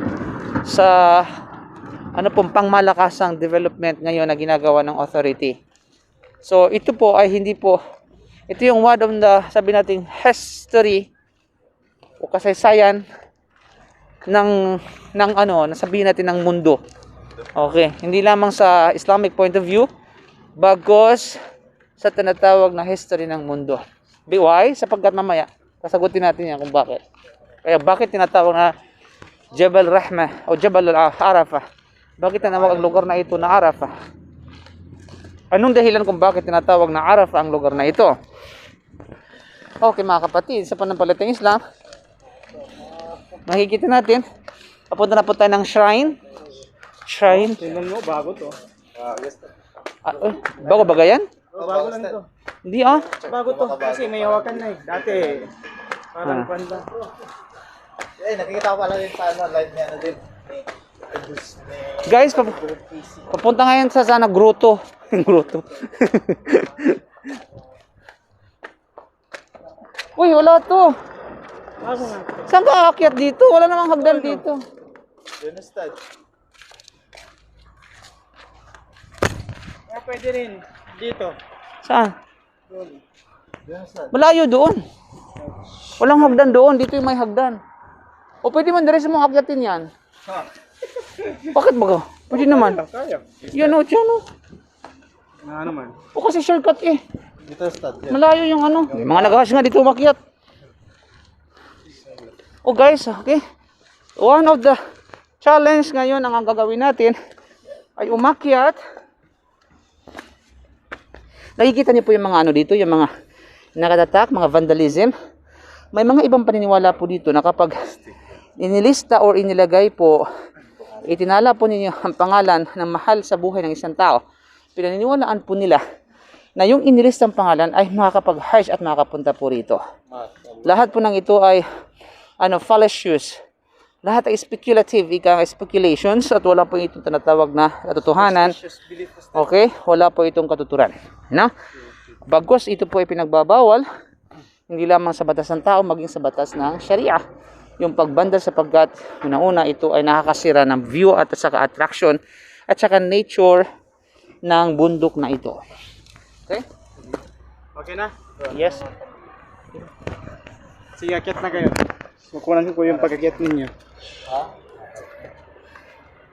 sa ano pong pangmalakasang development ngayon na ginagawa ng authority. So, ito po ay hindi po, ito yung one of the, sabi natin, history o kasaysayan ng ng ano, nasabihin natin ng mundo. Okay, hindi lamang sa Islamic point of view, bagos sa tinatawag na history ng mundo. Why? Sapagkat mamaya, kasagutin natin yan kung bakit. Kaya bakit tinatawag na Jabal Rahmah o Jabal Arafah? Bakit tinawag ang lugar na ito na Arafah? Anong dahilan kung bakit tinatawag na Arafah ang lugar na ito? Okay mga kapatid, sa panampalatayang Islam, makikita natin, papunta na po tayo ng shrine. Shrine. Tingnan mo, bago to. Ah. Ah, eh, bago ba yan? Oh, bago lang to. Hindi ah. Bago to, kasi may hawakan na eh. Dati, parang Ah. panda. Eh, nakikita ko pala din sa ano, live niya, ano din. Guys, pap- papunta ngayon sa sana grotto. grotto. Uy, wala to. Saan ka aakyat dito? Wala namang hagdan dito. Yun, Stan. Ah, pwede rin. Dito. Saan? Yun, Stan. Malayo doon. Walang hagdan doon. Dito yung may hagdan. O pwede man diretso mong akyatin yan. Ha? Bakit baga? Pwede naman. Kaya. Yan o, dyan o. Na naman. O kasi shortcut eh. Dito, Stan. Yan. Malayo yung ano. May mga nag nga dito umakyat. Oh guys, okay. One of the challenge ngayon ang gagawin natin ay umakyat. Nakikita niyo po yung mga ano dito, yung mga nakatatak, mga vandalism. May mga ibang paniniwala po dito na kapag inilista or inilagay po, itinala po ninyo ang pangalan ng mahal sa buhay ng isang tao, pinaniniwalaan po nila na yung inilistang pangalan ay makakapag-harsh at makakapunta po rito. Lahat po ng ito ay ano, fallacious. Lahat ay speculative, ika speculations at wala po itong tinatawag na katotohanan. Okay? Wala po itong katuturan. No? Bagos ito po ay pinagbabawal hindi lamang sa batas ng tao, maging sa batas ng Sharia. Yung pagbandal sapagkat una-una ito ay nakakasira ng view at saka attraction at saka nature ng bundok na ito. Okay? Okay na? Yes. Sige, akit na kayo. Kukunan ko yung pag-akit ninyo.